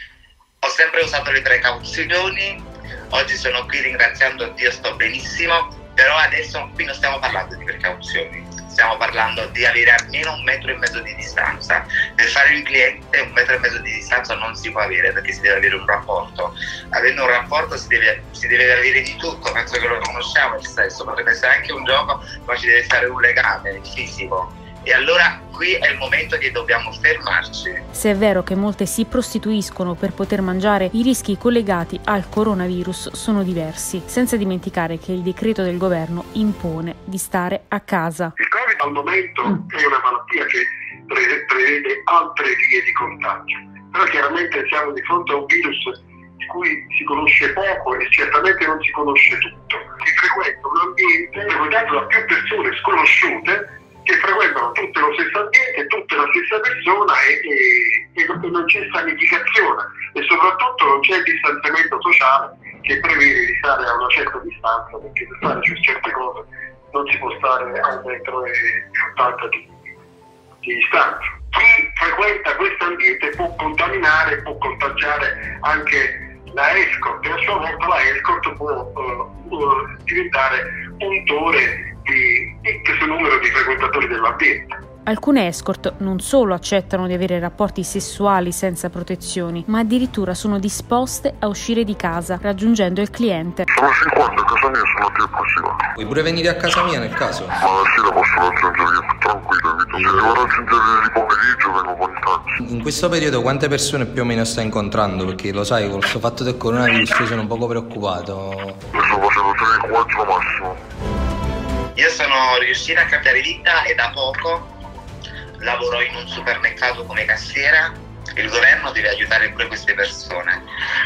Ho sempre usato le precauzioni. Oggi sono qui ringraziando Dio, sto benissimo però adesso qui non stiamo parlando di precauzioni, stiamo parlando di avere almeno un metro e mezzo di distanza. Per fare il cliente un metro e mezzo di distanza non si può avere perché si deve avere un rapporto. Avendo un rapporto si deve, si deve avere di tutto, penso che lo conosciamo il sesso, potrebbe essere anche un gioco, ma ci deve stare un legame fisico. E allora qui è il momento che dobbiamo fermarci. Se è vero che molte si prostituiscono per poter mangiare, i rischi collegati al coronavirus sono diversi, senza dimenticare che il decreto del governo impone di stare a casa. Il Covid al momento è una malattia che prevede altre vie di contagio, però chiaramente siamo di fronte a un virus di cui si conosce poco e certamente non si conosce tutto. Si frequenta un ambiente frequentato da più persone sconosciute frequentano tutte lo stesso ambiente, tutte la stessa persona e, e, e, non c'è sanificazione e soprattutto non c'è distanziamento sociale che prevede di stare a una certa distanza perché per fare certe cose non si può stare a un metro e 80 di, di distanza. Chi frequenta questo ambiente può contaminare, può contagiare anche la escort e a sua volta la escort può uh, uh, diventare puntore di X numero di frequentatori dell'ambiente. Alcune escort non solo accettano di avere rapporti sessuali senza protezioni, ma addirittura sono disposte a uscire di casa, raggiungendo il cliente. Sono 50, a casa mia sono più possibile. Vuoi pure venire a casa mia nel caso? Ma la sera posso raggiungere più tranquillo, Vito. Se devo raggiungere di pomeriggio vengo con il taxi. In questo periodo quante persone più o meno stai incontrando? Perché lo sai, con questo fatto del coronavirus sono un poco preoccupato. Io sto facendo 3-4 massimo. Io sono riuscita a cambiare vita e da poco lavoro in un supermercato come cassiera. Il governo deve aiutare pure queste persone,